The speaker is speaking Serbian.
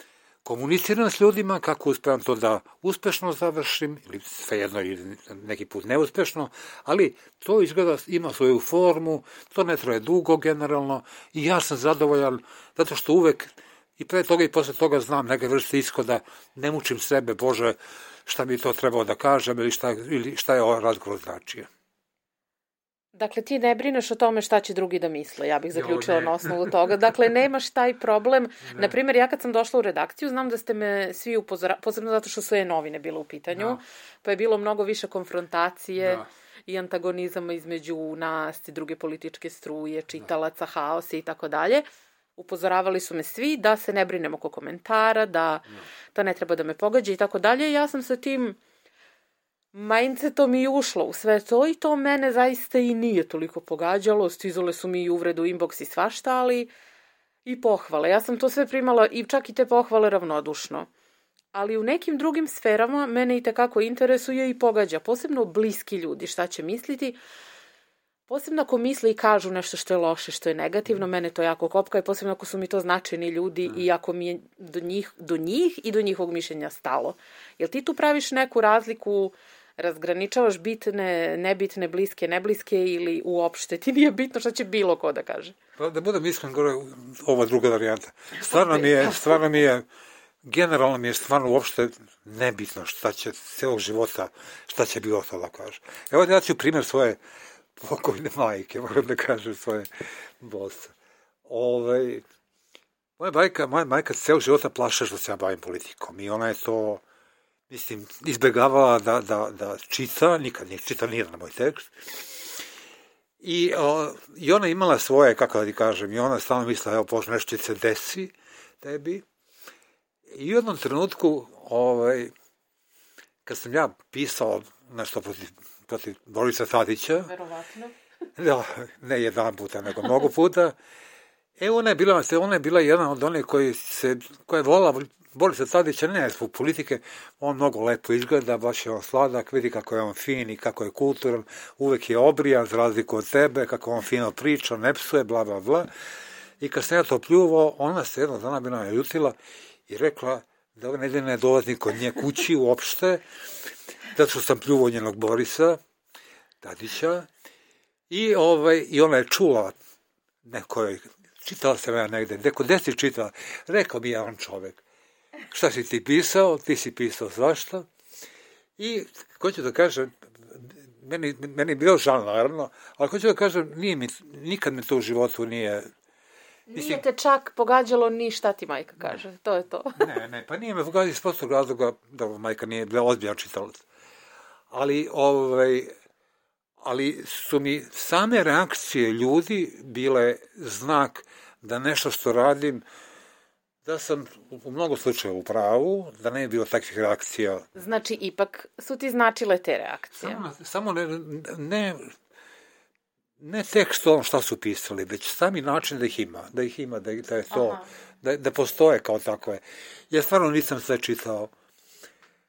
komuniciram s ljudima, kako uspevam to da uspešno završim, ili svejedno ili neki put neuspešno, ali to izgleda ima svoju formu, to ne traje dugo generalno i ja sam zadovoljan zato što uvek i pre toga i posle toga znam neke vrste iskoda, ne mučim sebe, Bože, šta bi to trebao da kažem ili šta, ili šta je ovo razgovor značio. Dakle, ti ne brineš o tome šta će drugi da misle, ja bih zaključila jo, na osnovu toga. Dakle, nemaš taj problem. Ne. Naprimer, ja kad sam došla u redakciju, znam da ste me svi upozoravali, posebno zato što su je novine bilo u pitanju, da. pa je bilo mnogo više konfrontacije da. i antagonizama između nas i druge političke struje, čitalaca, da. haose i tako dalje. Upozoravali su me svi da se ne brinem oko komentara, da da, da ne treba da me pogađa i tako dalje. Ja sam sa tim mindsetom i ušlo u sve to i to mene zaista i nije toliko pogađalo. Stizole su mi i uvredu inbox i svašta, ali i pohvale. Ja sam to sve primala i čak i te pohvale ravnodušno. Ali u nekim drugim sferama mene i tekako interesuje i pogađa, posebno bliski ljudi, šta će misliti. Posebno ako misle i kažu nešto što je loše, što je negativno, mene to jako kopka i posebno ako su mi to značajni ljudi i ako mi je do njih, do njih i do njihovog mišljenja stalo. Jel ti tu praviš neku razliku razgraničavaš bitne, nebitne, bliske, nebliske ili uopšte ti nije bitno šta će bilo ko da kaže? Pa da budem iskren, gore, ova druga varijanta. Stvarno mi je, stvarno mi je, generalno mi je stvarno uopšte nebitno šta će celog života, šta će bilo to da kaže. Evo da ja ću primjer svoje pokojne majke, moram da kažem svoje bosa. Ovaj, moja majka, moja majka ceo života plaša što se ja bavim politikom i ona je to mislim, izbegavala da, da, da čita, nikad nije čita nijedan moj tekst. I, o, I ona imala svoje, kako da ti kažem, i ona stalno mislila, evo, Bože, nešto će se desi tebi. I u jednom trenutku, ovaj, kad sam ja pisao nešto protiv, protiv Borisa Tadića, Verovatno. da, ne jedan puta, nego mnogo puta, E, ona je bila, ona je bila jedan od onih koji se, koja je volala Borisa Tadića ne zbog politike, on mnogo lepo izgleda, baš je on sladak, vidi kako je on fin i kako je kulturan, uvek je obrijan za razliku od tebe, kako on fino priča, ne psuje, bla, bla, bla. I kad sam ja to pljuvao, ona se jednog dana bi nam ljutila i rekla da ove nedelje ne dolazi kod nje kući uopšte, zato što sam pljuvao njenog Borisa Tadića i, ovaj, i ona je čula nekoj, čitala sam ja negde, neko desi čitala, rekao mi je on čovek, šta si ti pisao, ti si pisao svašta. I, hoću da kažem, meni, meni je bilo žal, naravno, ali hoću da kažem, nije mi, nikad mi to u životu nije... Mislim, nije te čak pogađalo ni šta ti majka kaže, ne. to je to. ne, ne, pa nije me pogađalo iz prostog razloga da majka nije bila ozbiljan čitalac. Ali, ovaj, ali su mi same reakcije ljudi bile znak da nešto što radim da sam u mnogo slučajeva u pravu, da ne je bilo takvih reakcija. Znači, ipak su ti značile te reakcije? Samo, samo ne, ne, ne tekst ono šta su pisali, već sami način da ih ima, da ih ima, da, da je to, da, da postoje kao takve. Ja stvarno nisam sve čitao